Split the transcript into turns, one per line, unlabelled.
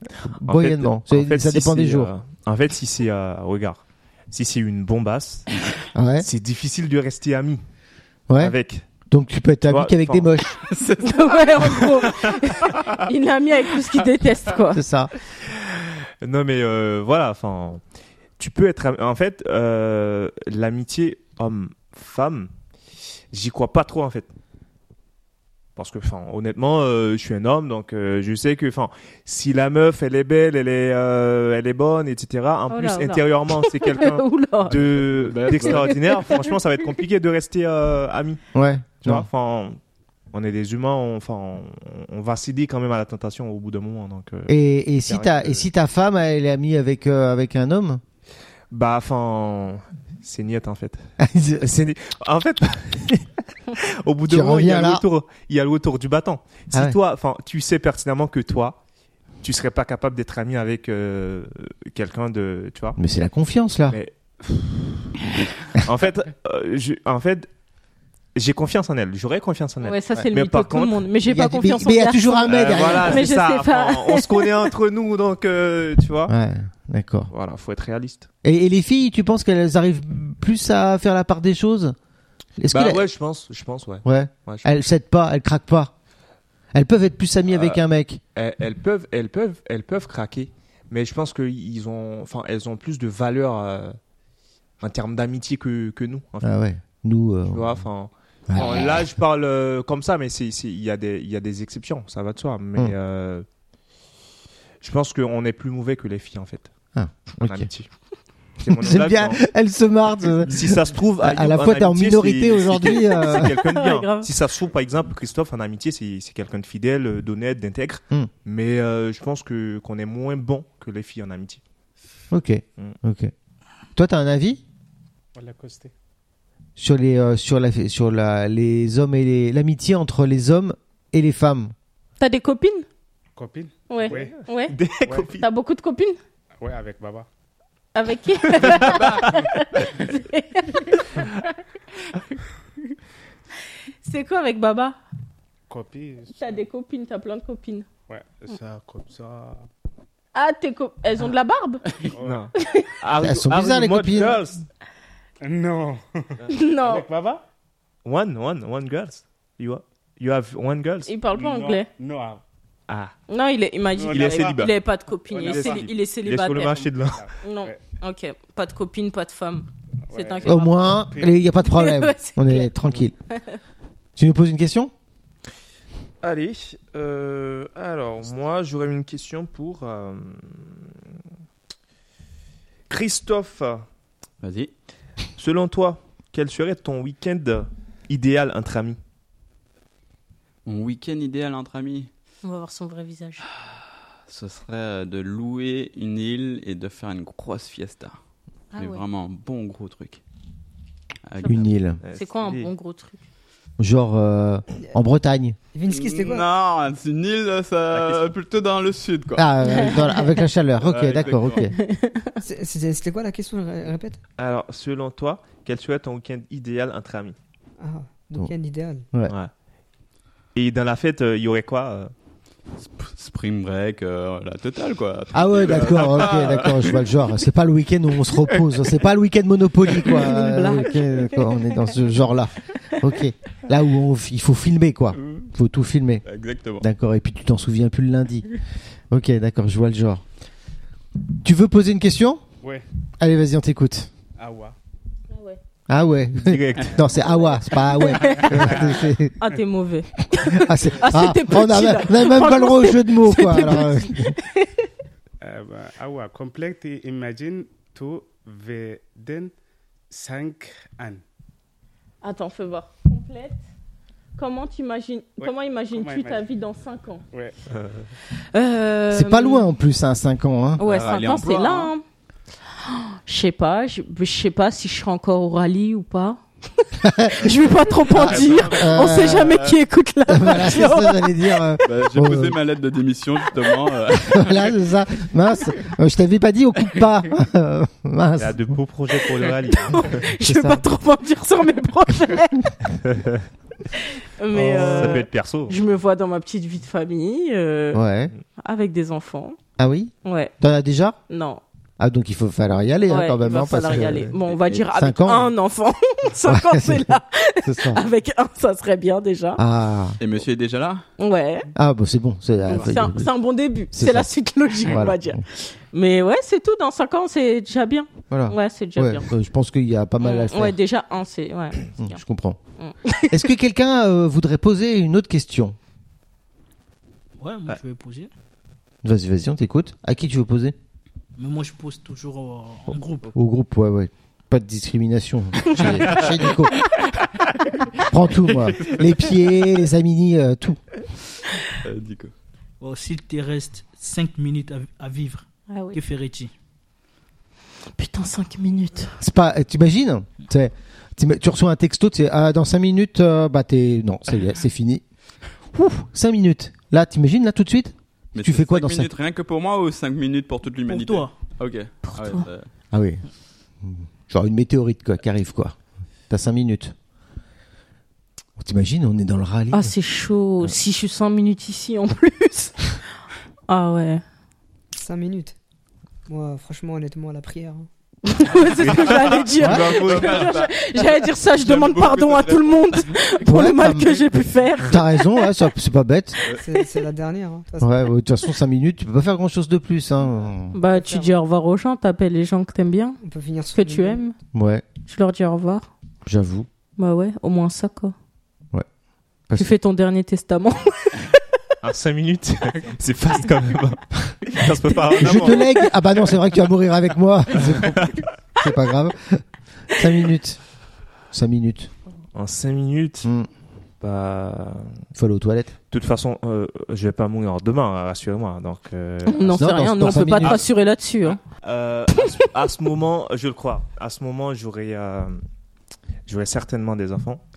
En
Moyennement.
fait-
C'est-
en fait,
ça
si
dépend des
c'est,
jours.
euh, en fait, si c'est. euh, regarde. Si c'est une bombasse,
Ouais.
c'est difficile de rester ami
Ouais.
euh, avec.
Donc tu peux être ami
Ouais,
qu'avec
enfin.
des moches.
ouais, en gros. Il l'a mis avec tout ce qu'il déteste, quoi.
C'est ça.
Non, mais euh, voilà, enfin, tu peux être. am- En fait, euh, l'amitié homme-femme, j'y crois pas trop, en fait. Parce que, enfin, honnêtement, euh, je suis un homme, donc euh, je sais que, enfin, si la meuf, elle est belle, elle est, euh, elle est bonne, etc. En
Oh là,
plus,
oh là.
intérieurement, c'est quelqu'un
Oula.
de
Bad boy.
d'extraordinaire. Bah, Franchement, ça va être compliqué de rester euh, ami.
Ouais.
Tu vois, enfin, on est des humains, on- enfin, on, on va céder quand même à la tentation au bout d'un moment, donc. euh,
Et, et si
C'est
ta
vrai que-
et si ta femme elle est amie avec euh, avec un homme
Bah, enfin, c'est niette en fait.
Euh, C'est-
C'est ni- En fait, au bout de
Tu
moment, il y, a
reviens
le
là.
retour, il y a le retour du battant. Si
Ah ouais.
toi, enfin, tu sais pertinemment que toi, tu serais pas capable d'être ami avec euh, quelqu'un de, tu vois.
Mais c'est la confiance là.
Mais en fait, euh, je- en fait, j'ai confiance en elle. J'aurais confiance en elle.
Ouais, ça, c'est le
Mais
mytho
par
de tout le
contre,
monde. Mais j'ai
Il y a
pas
des-
confiance en
Ah, mais il y a
personne.
toujours un mec
Euh,
derrière.
voilà,
Mais
c'est
je
ça.
sais
Enfin,
pas.
on se connaît entre nous, donc euh, tu vois.
Ouais, d'accord.
Voilà, faut être réaliste.
Et, et les filles, tu penses qu'elles arrivent plus à faire la part des choses Est-ce
Bah
que la-
ouais, je pense, je pense, ouais.
ouais,
Ouais, je-
elles cèdent pas, elles craquent pas. Elles peuvent être plus amies
Euh,
avec un mec.
elles, elles peuvent, elles peuvent, elles peuvent craquer. Mais je pense qu'ils ont, enfin, elles ont plus de valeur euh, en termes d'amitié que, que nous. En fait.
Ah ouais. Nous, euh,
Tu vois, enfin.
Ouais.
enfin, Là, je parle euh, comme ça, mais c'est, c'est- il y a des, il y a des exceptions, ça va de soi. Mais
Hmm.
euh, je pense qu'on est plus mauvais que les filles en fait.
Ah,
En
ok.
amitié. C'est mon
j'aime
humble
bien.
avis, hein.
Elles se marrent. euh,
Si ça se trouve,
à, à la
Ayoub,
fois, t'es en
amitié,
minorité
c'est-
aujourd'hui. euh,
c'est quelqu'un de
Ouais,
bien.
grave.
si ça se trouve, par exemple, Christophe, en amitié, c'est c'est quelqu'un de fidèle, euh, d'honnête, d'intègre.
Hmm.
Mais euh, je pense que qu'on est moins bon que les filles en amitié.
ok,
Mm.
ok. Toi, t'as un avis sur les euh, sur la sur la les hommes et les l'amitié entre les hommes et les femmes
T'as des copines
Copine
Ouais.
Ouais.
Ouais.
Des
Ouais.
copines.
T'as beaucoup de copines
Ouais, avec Baba.
Avec qui C'est quoi avec Baba
Copine.
T'as des copines, t'as plein de copines.
Ouais, ça, comme ça.
Ah, tes copines, elles ont de la barbe
Non.
Elles sont bizarres, les copines.
Non.
non,
Avec Baba
One, one, one girls. You, ha- you have one girls.
il parle pas
Non,
anglais.
Non.
Ah,
Non, il est, il m'a dit
Il
qu'il
est
avait-
célibat.
Il avait pas de copine.
Ouais,
il,
il
est
est
célib-
célib-
il est
il est sur
célibataire.
le marché de l'un.
Non,
Ouais.
ok. Pas de copine, pas de femme. C'est
Ouais.
un
Au moins, il n'y a pas de problème.
Ouais, c'est
On est
clair.
tranquille. tu nous poses une question
Allez, euh, alors moi j'aurais une question pour euh, Christophe.
Vas-y.
Selon toi, quel serait ton week-end idéal entre amis
Mon week-end idéal entre amis,
On va voir son vrai visage.
ce serait euh, de louer une île et de faire une grosse fiesta.
Ah
Mais
ouais.
vraiment un bon gros truc. Euh, Avec-
Une île.
C'est quoi un bon gros truc
Genre euh, en Bretagne.
Vinsky, c'était quoi
Non, c'est une île, euh,
La
ça plutôt dans le sud quoi.
Ah, euh, dans la- avec la chaleur. Ok,
Ouais,
d'accord, ok.
C'est- C'était c'était quoi la question Ré- Répète.
Eh, Alors, selon toi, quel serait ton week-end idéal entre amis
Ah, week-end idéal.
Ouais.
Et dans la fête, euh, il y aurait quoi euh
Sp- Spring break, euh, la totale quoi.
Ah ouais, d'accord, ok, d'accord, je vois le genre. C'est pas le week-end où on se repose. C'est pas le week-end Monopoly, quoi.
Une blague.
Ok, d'accord, on est dans ce genre-là. Ok. Là où on f- il faut filmer, quoi. Il faut tout filmer.
Exactement.
D'accord, et puis tu t'en souviens plus le lundi. Ok, d'accord, je vois le genre. Tu veux poser une question
Ouais.
Allez, vas-y, on t'écoute.
Ah ouais.
Ah ouais
Direct.
Non, c'est ah ouais, c'est pas ah ouais. C'est-
Ah, t'es mauvais.
ah, c'est-
Ah, c'était
on n'a
petit,
même,
là.
on a même pas le droit au jeu de mots, quoi.
C'était
Alors, euh,
Eh ben, ah ouais. Complexe et imagine tout werden 5 ans.
Attends, fais voir. Complète. Comment t'imagines
Ouais.
Comment imagines-tu
Comment
ta
imagine-
vie dans 5 ans
Ouais.
Euh,
c'est pas loin en plus, hein, 5 ans. Hein.
Ouais,
Ah,
5
elle est
ans,
en
c'est
poids,
là.
hein.
hein. Je sais pas, je je sais pas si je serai encore au rallye ou pas. je vais pas trop en dire.
bah.
On sait jamais qui écoute là.
Euh, Voilà, c'est ça, j'allais dire. euh,
Bah, J'ai
Oh,
posé
euh.
ma lettre de démission justement. euh,
voilà, c'est ça. Mince, euh, je t'avais pas dit, on coupe pas. Euh,
Il
Mince.
y a de beaux projets pour le rallye.
Je
c'est
vais
ça.
pas trop en dire sur mes projets.
Oh.
Mais euh,
Ça peut être perso.
je me vois dans ma petite vie de famille euh,
Ouais.
avec des enfants.
Ah oui
Ouais,
T'en as déjà
non.
Ah, donc il faut falloir y aller hein,
ouais,
quand même.
il va
hein, parce
falloir y
que-
aller. Bon, on va dire
cinq
avec
ans. hein.
un enfant. 5 ans, c'est là.
C'est ça.
Avec un, ça serait bien déjà.
Ah,
Et monsieur est déjà là
Ouais.
ah bon, c'est bon. C'est ah,
Donc, C'est un, c'est un bon début.
C'est
C'est
ça.
la suite logique, on
voilà.
va dire. Mais ouais, c'est tout. Dans 5 ans, c'est déjà bien.
Voilà.
Ouais, c'est déjà
Ah. Ouais,
bien. Mm.
euh, je pense qu'il y a pas mal à faire.
Ouais, déjà un, c'est. Ouais.
Mm,
bien.
je comprends.
Mm.
Est-ce que quelqu'un euh, voudrait poser une autre question
Ouais, moi
Ouais.
je vais poser.
Vas-y, vas-y, on t'écoute. À qui tu veux poser
Mais moi je pose toujours euh, en groupe.
Au groupe, ouais, ouais. Pas de discrimination chez, chez Nico. Prends tout, moi. Les pieds, les amini, euh, tout.
Euh, dis quoi.
Bon, S'il te reste 5 minutes à, à vivre,
Ah oui.
que ferais-tu
Putain, 5 minutes.
C'est pas. euh, T'imagines C'est- t'im- Tu reçois un texto, tu sais, ah, dans 5 minutes, euh, bah t'es. Non, ça y est, c'est fini. Ouf, 5 minutes. Là, t'imagines, là, tout de suite
Mais
Tu
c'est
fais quoi
cinq
dans cinq-
minutes Rien que pour moi ou 5 minutes pour toute
Pour
l'humanité
toi,
Ok.
Pour
Ah ouais,
toi.
ça-
Ah oui. Genre une météorite, quoi, qui arrive, quoi. T'as 5 minutes. On t'imagine, on est dans le rallye.
Ah, c'est chaud. Si je suis 5 minutes ici en plus. Ah ouais.
5 minutes. Moi, franchement, honnêtement, la prière. hein.
Ouais, c'est ce que j'allais dire. J'allais dire ça, je
J'aime
demande
beaucoup
pardon à
cette
tout le monde pour
Ouais,
le mal
t'as-
que j'ai pu faire.
T'as raison, ouais, ça- c'est pas bête.
C'est c'est la dernière. hein. De toute façon.
Ouais, ouais, de toute façon, 5 minutes, tu peux pas faire grand chose de plus. Hein.
Bah, tu dis au revoir aux gens, t'appelles les gens que t'aimes bien,
On peut finir sur
que
une
tu
bonne-
aimes,
Ouais,
tu leur dis au revoir.
j'avoue.
Bah ouais, au moins ça quoi.
Ouais.
Tu fais ton dernier testament.
En 5 minutes, c'est fast quand même. ça se peut pas. hein.
Je te lègue. Ah bah non, c'est vrai que tu vas mourir avec moi. C'est pas- C'est pas grave. 5 minutes. 5 minutes.
En 5 minutes,
Hmm.
bah.
Faut aller aux toilettes.
De toute façon, euh, je vais pas mourir demain, hein, rassurez-moi. Donc, euh,
On n'en
Non,
sait
dans-
rien,
dans
nous on
cinq
peut pas te
minutes.
rassurer là-dessus. hein.
euh, à, ce, à ce moment, je le crois. À ce moment, j'aurais, euh, j'aurais certainement des enfants.